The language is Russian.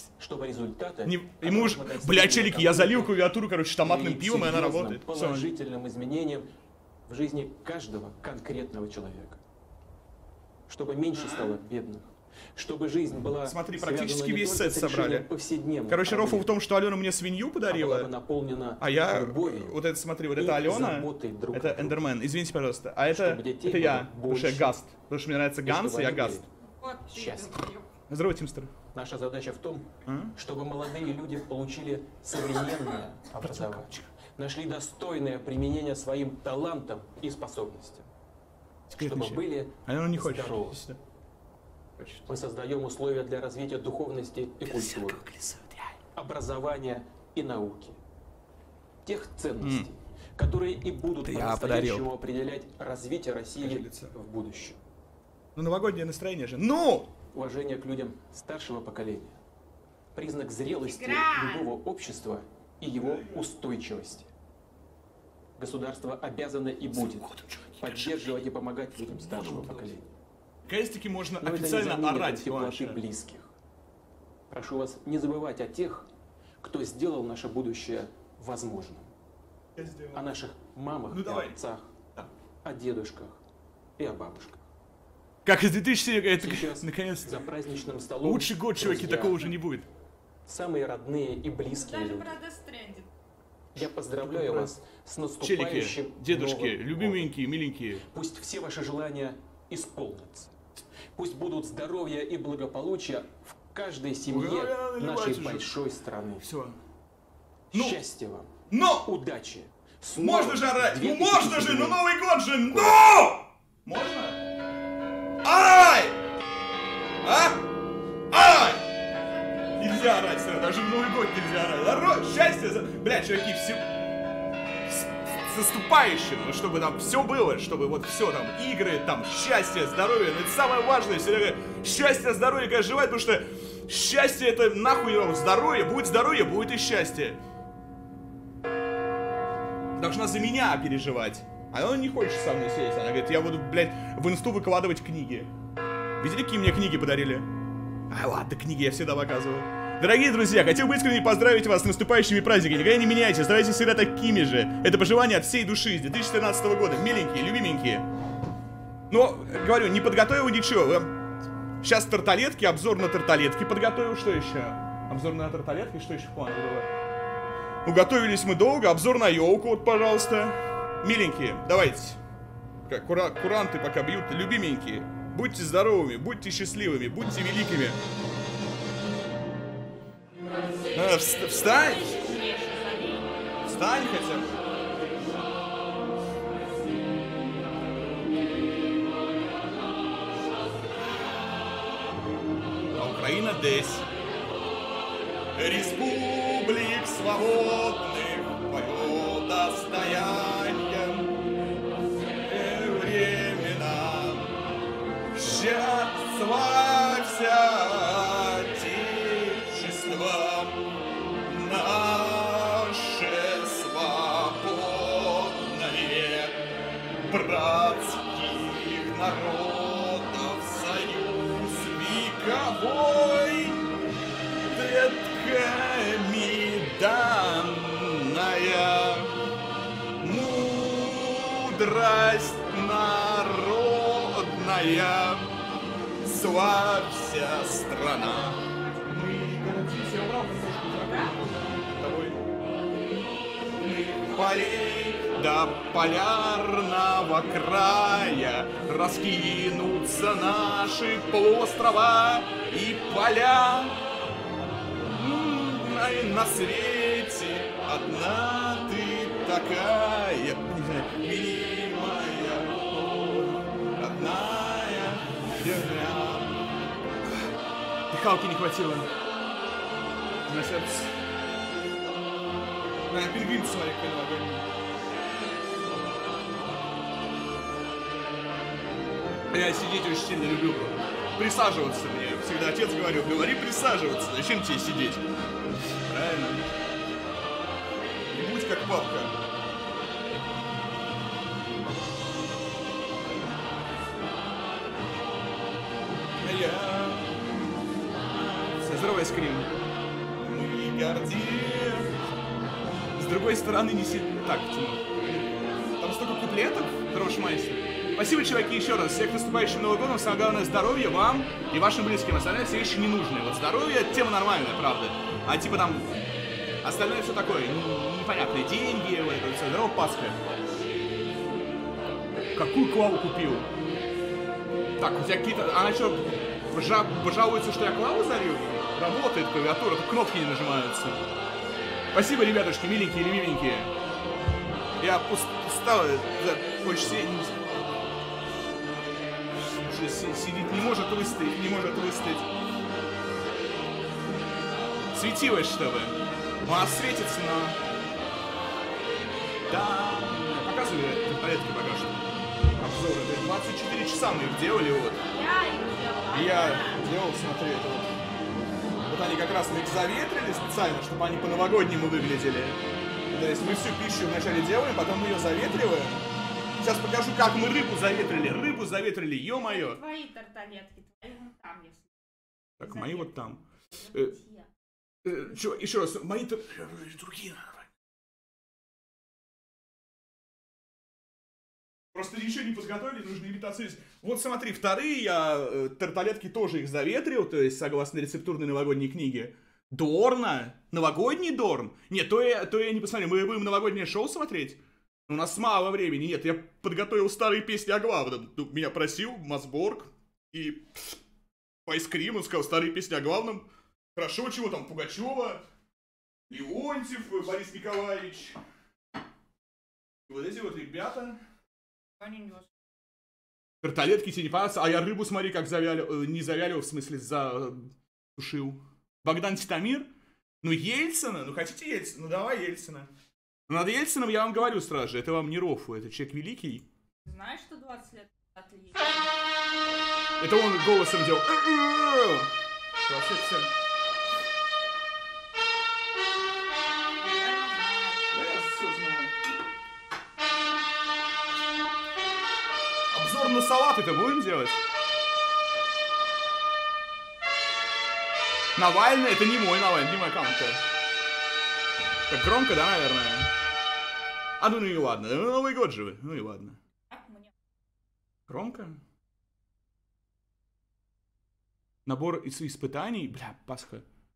чтобы результаты... Не, ему уж, бля, челики, я залил клавиатуру, короче, томатным пивом, и она работает. Положительным изменениям в жизни каждого конкретного человека. Чтобы меньше стало бедных. Чтобы жизнь была Смотри, практически весь сет собрали. Короче, рофл в том, что Алена мне свинью а подарила, наполнена а я, любовью вот это, смотри, вот это Алена, друг это. Эндермен, извините, пожалуйста, а это, это я, потому что я больше. Гаст, потому что мне нравится Ганс, и я Гаст. Счастье. Здорово, Тимстер. Наша задача в том, А? чтобы молодые люди получили современное образование, нашли достойное применение своим талантам и способностям, чтобы были Алена не хочет. здоровы. Иди Хочет. Мы создаем условия для развития духовности и культуры, образования и науки. Тех ценностей, которые и будут по-настоящему определять развитие России в будущем. Ну, новогоднее настроение же. Ну! Уважение к людям старшего поколения. Признак зрелости Игра! любого общества и его устойчивости. Государство обязано и будет поддерживать и помогать людям старшего поколения. Наконец-таки можно Но это не официально орать теплоты близких. Прошу вас не забывать о тех, кто сделал наше будущее возможным. Я сделал. О наших мамах Ну, и давай. отцах, Да. о дедушках и о бабушках. Как из 2007 это Сейчас наконец-то. за праздничным столом Лучший год, чуваки, такого уже не будет. Самые родные и близкие Даже люди. Я поздравляю вас с Челики, наступающим дедушки, Новым годом. любименькие, миленькие. Пусть все ваши желания исполнятся. Пусть будут здоровье и благополучие в каждой семье нашей большой страны. Все. Ну. Счастья вам, Но! удачи. С Можно же орать! Ну 2007 можно же! Ну Новый год же! Ну! Можно? Ай! А? Ай! Нельзя орать, сэр, даже в Новый год нельзя орать. Оро- Счастье! за- Бля, чуваки, все... с наступающим, ну, чтобы там все было, чтобы вот все там, игры, там, счастье, здоровье, ну, это самое важное, всегда счастье, здоровье, когда желает, потому что счастье это нахуй вам здоровье, будет здоровье, будет и счастье. Должна за меня переживать. А она не хочет со мной сесть. Она говорит, я буду, блядь, в инсту выкладывать книги. Видели, какие мне книги подарили? А ладно, книги я всегда показываю. Дорогие друзья, хотел бы искренне поздравить вас с наступающими праздниками. Никогда не меняйте, оставайтесь всегда такими же. Это пожелание от всей души с 2014 года. Миленькие, любименькие. Но, говорю, не подготовил ничего. Сейчас тарталетки, обзор на тарталетки подготовил. Что еще? Обзор на тарталетки, что еще в плане было? Ну, готовились мы долго. Обзор на елку, вот, пожалуйста. Миленькие, давайте. Кура куранты пока бьют. Любименькие. Будьте здоровыми, будьте счастливыми, будьте великими. Вст- встань! Встань хотя бы. А Украина десь. Республик свободных твое достояние времена. Сейчас вековой, предками данная мудрость народная, славься страна. Мы гордимся, Тобой. Полей до полярного края раскинутся наши полуострова и поля. М, а и на свете одна ты такая, милая, о, родная земля. Дыхалки не хватило на сердце. На пингвин смотри, какой Я сидеть очень сильно люблю. Присаживаться мне. Всегда отец говорил, говори присаживаться. Зачем тебе сидеть? Правильно. Не будь как папка. А я... Скрим. Мы гордимся с другой стороны не си... Так, Тимур. Там столько куплетов, Дрошмайстер. Спасибо, чуваки, еще раз. Всех наступающим Новым годом. Самое главное, здоровье вам и вашим близким. Остальное все вещи ненужные. Вот здоровье, тема нормальная, правда. А типа там... Остальное все такое, непонятные деньги, вот это все. Здорово, Пасха. Какую клаву купил? Так, у тебя какие-то... Она что, пожа- пожалуется, что я клаву зарю? Работает клавиатура, только кнопки не нажимаются. Спасибо, ребятушки, миленькие, любименькие. Я пуст- устал, за- больше си- сидит, не может выстоять, не может выстоять. Светилось, чтобы. У нас светится, но... Да, показывали в порядке пока что. Обзоры, да, 24 часа мы их делали, вот. Я их делала. И я делал, смотри, это вот. Вот они как раз мы их заветрили специально, чтобы они по-новогоднему выглядели. То есть мы всю пищу вначале делаем, потом мы ее заветриваем. Сейчас покажу, как мы рыбу заветрили. Рыбу заветрили, ё-моё. Твои тарталетки, твои вон там, если. Так, мои вот там. Э? Э, чё, еще раз, мои-то... э, Другие. Просто ничего не подготовили, нужно имитацию. Вот смотри, вторые я э, тарталетки тоже их заветрил, то есть согласно рецептурной новогодней книге. Дорна? Новогодний Дорн? Нет, то я, то я не посмотрел. Мы будем новогоднее шоу смотреть? У нас мало времени. Нет, я подготовил старые песни о главном. Ну, Меня просил Масборг и Пайскрим, он сказал старые песни о главном. Хорошо, чего там, Пугачева, Леонтьев, э, Борис Николаевич. И вот эти вот ребята. Тарталетки тебе не понравятся, а я рыбу, смотри, как завялил, э, не завялил, в смысле, затушил. Богдан Титамир? Ну, Ельцина? Ну, хотите Ельцина? Ну, давай Ельцина. Ну, Над Ельцином я вам говорю сразу же, это вам не Рофу, это человек великий. Знаешь, что 20 лет назад Ли? Это он голосом делал. Вообще все. Обзор на салаты-то будем делать? Навальный, это не мой Навальный, не мой аккаунт. Так громко, да, наверное? А ну, ну и ладно, ну, Новый год же вы, ну и ладно. Громко? Набор из- испытаний? Бля, Пасха.